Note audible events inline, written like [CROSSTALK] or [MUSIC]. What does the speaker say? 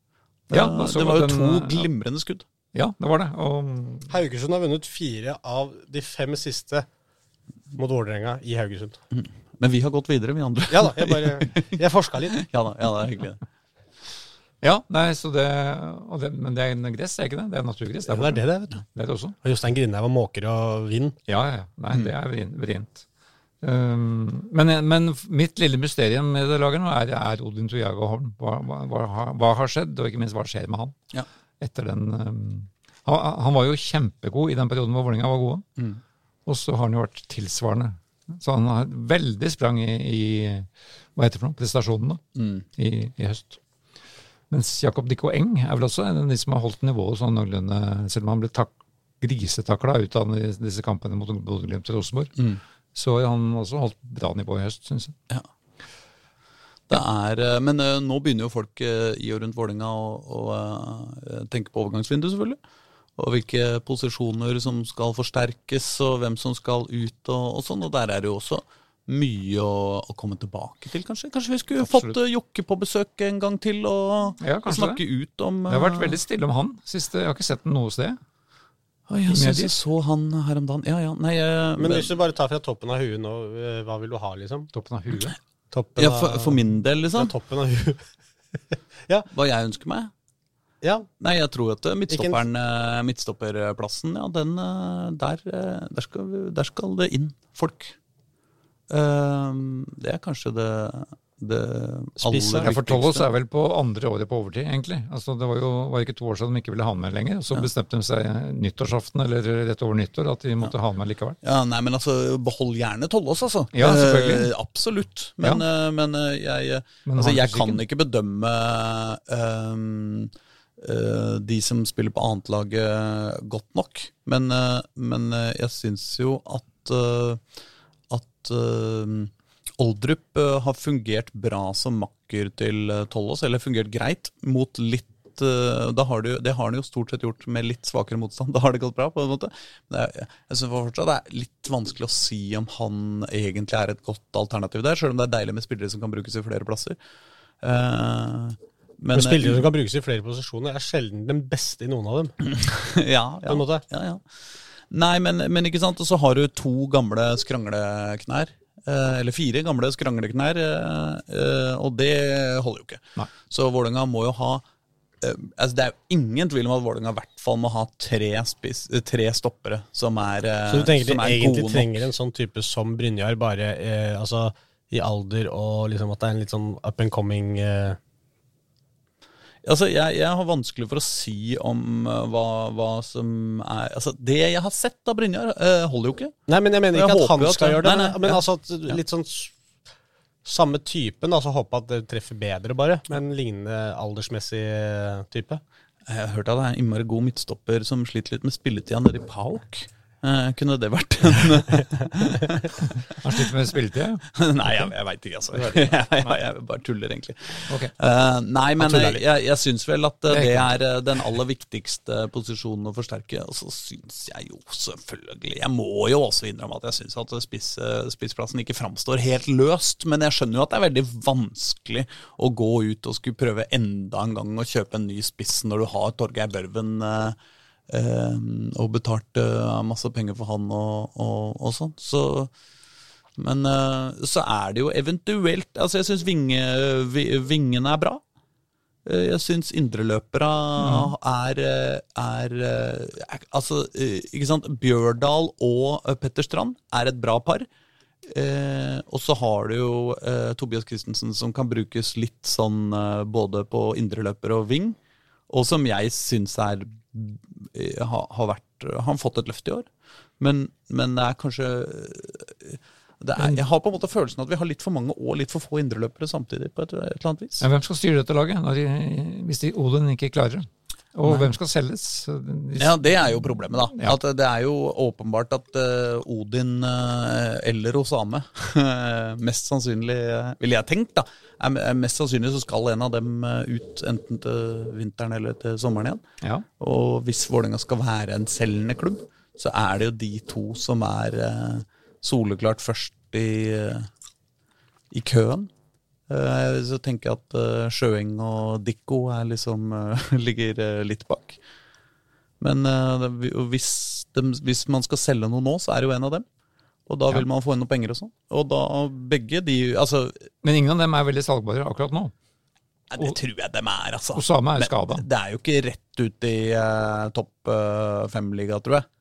Ja, Eh, da så det vi var jo at den, to eh, ja. glimrende skudd. Ja, det var det. Og Haugesund har vunnet fire av de fem siste mot Vålerenga i Haugesund. Men vi har gått videre, vi andre. [LAUGHS] Ja da, jeg bare Jeg forska litt. Ja da, ja, det er hyggelig. Ja, nei, så det, og det, men det er en gress, er ikke det? Det er naturgress. Det der er borte. det det, er, vet du. Det er det også. Og Jostein Grindhaug var måker og vind. Ja, ja, ja. Nei, Mm. det er vrien- vrient. Um, men, men mitt lille mysterium med det laget nå er, er Odin Tojago Holm. Hva, hva, hva, har- hva har skjedd, og ikke minst hva skjer med han Ja. etter den um, Han, han var jo kjempegod i den perioden hvor Vålerenga var gode. Mm. Og så har han jo vært tilsvarende. Så han har veldig sprang i, i hva heter det for noe, prestasjonen da, Mm. i, i høst. Mens Jakob Dikko Eng er vel også en av de som har holdt nivået sånn noenlunde, selv om han ble tak grisetakla ut av de- disse kampene mot Bodø-Glimt og Rosenborg. Mm. Så har han også holdt bra nivå i høst, syns jeg. Ja. Det er, eh, men eh, nå begynner jo folk eh, i og rundt Vålerenga å, å eh, tenke på overgangsvinduet, selvfølgelig. Og hvilke posisjoner som skal forsterkes, og hvem som skal ut og, og sånn. Og der er det jo også mye å, å komme tilbake til, kanskje. Kanskje vi skulle Absolutt. fått eh, Jokke på besøk en gang til og, Ja, og kanskje snakke ut om Det har vært eh, veldig stille om han siste. Jeg har ikke sett den noe sted. Oi, eh, jeg medier. synes jeg så han her om dagen. Ja, ja, nei eh, Men hvis du bare tar fra toppen av huet nå, eh, hva vil du ha, liksom? Toppen av huet. Toppen ja, for, for min del, Fra liksom. toppen av huet. Hva jeg ønsker meg. Ja, Nei, jeg tror at eh, Ikke en- midtstopperen, eh, midtstopperplassen, ja, den eh, der, eh, der, skal, der skal det inn folk. Ehm, det er kanskje det, det Spiss er Ja, for Tollos er vel på andre året på overtid, egentlig. Altså, det var jo var ikke to år siden de ikke ville ha han med lenger. Så bestemte de seg nyttårsaften eller rett over nyttår at de måtte ha han med likevel. Ja, nei, men altså, behold gjerne Tollås, altså. Ja, selvfølgelig. Eh, absolutt. Men, eh, men eh, jeg, eh, Men altså, han er jeg sikker. kan ikke bedømme ehm, eh, de som spiller på annetlaget eh, godt nok. Men, eh, men eh, jeg syns jo at eh, at eh, Oldrup eh, har fungert bra som makker til eh, Tollås, eller fungert greit, mot litt eh, da har det, jo, det har han jo stort sett gjort med litt svakere motstand. [LAUGHS] Da har det gått bra, på en måte. Men jeg, jeg synes fortsatt det er litt vanskelig å si om han egentlig er et godt alternativ der, sjøl om det er deilig med spillere som kan brukes i flere plasser. Eh, men eh, Men spillere som kan brukes i flere posisjoner, er sjelden den beste i noen av dem. [LAUGHS] ja, på en ja. måte. ja, ja. Nei, men, men ikke sant, og så har du to gamle skrangleknær. eh, Eller fire gamle skrangleknær, eh, eh, og det holder jo ikke. Nei. Så Vålerenga må jo ha eh, altså Det er jo ingen tvil om at Vålerenga i hvert fall må ha tre, spiss, eh, tre stoppere som er, eh, Så du tenker som de er egentlig gode nok. trenger en sånn type som Brynjar, bare eh, altså, i alder og liksom at det er en litt sånn up and coming eh, Altså, jeg, jeg har vanskelig for å si om eh, hva, hva som er Altså, det jeg har sett av Brynjar, eh, holder jo ikke. Nei, men jeg mener Jeg ikke at håper han jo at skal det- gjøre det, Nei, men- nei, men ja. altså at litt sånn s- samme typen, altså håpe at det treffer bedre, bare, men lignende aldersmessig eh, type. Jeg har hørt at det er en innmari god midtstopper som sliter litt med spilletida nede i Pauk. Eh, kunne det vært en [LAUGHS] Han sliter med spilletid. Nei, jeg, jeg veit ikke, altså. Jeg, [LAUGHS] jeg, jeg bare tuller, egentlig. Ok. Eh, nei, men tuller jeg, litt. jeg, jeg syns vel at eh, Det det er er eh, den aller viktigste posisjonen å forsterke. Og så syns jeg jo selvfølgelig Jeg må jo også innrømme at jeg syns at spiss, eh, spissplassen ikke framstår helt løst, men jeg skjønner jo at det er veldig vanskelig å gå ut og skulle prøve enda en gang å kjøpe en ny spiss når du har Torgeir Børven eh, eh, og betalt eh, masse penger for han og, og, og sånn. Så men eh, så er det jo eventuelt Altså, jeg syns vinge, vi- vingene er bra. Eh, jeg syns indreløpere er, eh, er, eh, er Altså, eh, ikke sant. Bjørdal og eh, Petter Strand er et bra par. Eh, og så har du jo eh, Tobias Christensen som kan brukes litt sånn eh, både på indreløper og ving. Og som jeg syns er eh, har, har vært Har fått et løft i år. Men, men det er kanskje eh, det er, Jeg har på en måte følelsen at vi har litt for mange og litt for få indreløpere samtidig. på et, et eller annet vis. Ja, hvem skal styre dette laget når de, hvis de Odin ikke klarer det? Og hvem skal selges? De- Ja, det er jo problemet, da. Ja. At det er jo åpenbart at eh, Odin eh, eller Osame [LAUGHS] Mest sannsynlig, eh, ville jeg tenkt, da. Er, er mest sannsynlig så skal en av dem eh, ut enten til vinteren eller til sommeren igjen. Ja. Og hvis Vålerenga skal være en selgende klubb, så er det jo de to som er eh, soleklart først i, eh, i køen. Eh, så tenker jeg at eh, Sjøeng og Dikko er liksom, eh, [LAUGHS] ligger eh, litt bak. Men eh, det- vi- og hvis, dem- hvis man skal selge noe nå, så er det jo en av dem. Og da Ja. vil man få inn noen penger og sånn. Og da begge de Altså, Men ingen av dem er veldig salgbare akkurat nå. nei, det tror jeg dem er, altså. Osama er Men skada. Det er jo ikke rett ut i eh, topp uh, fem-liga, tror jeg.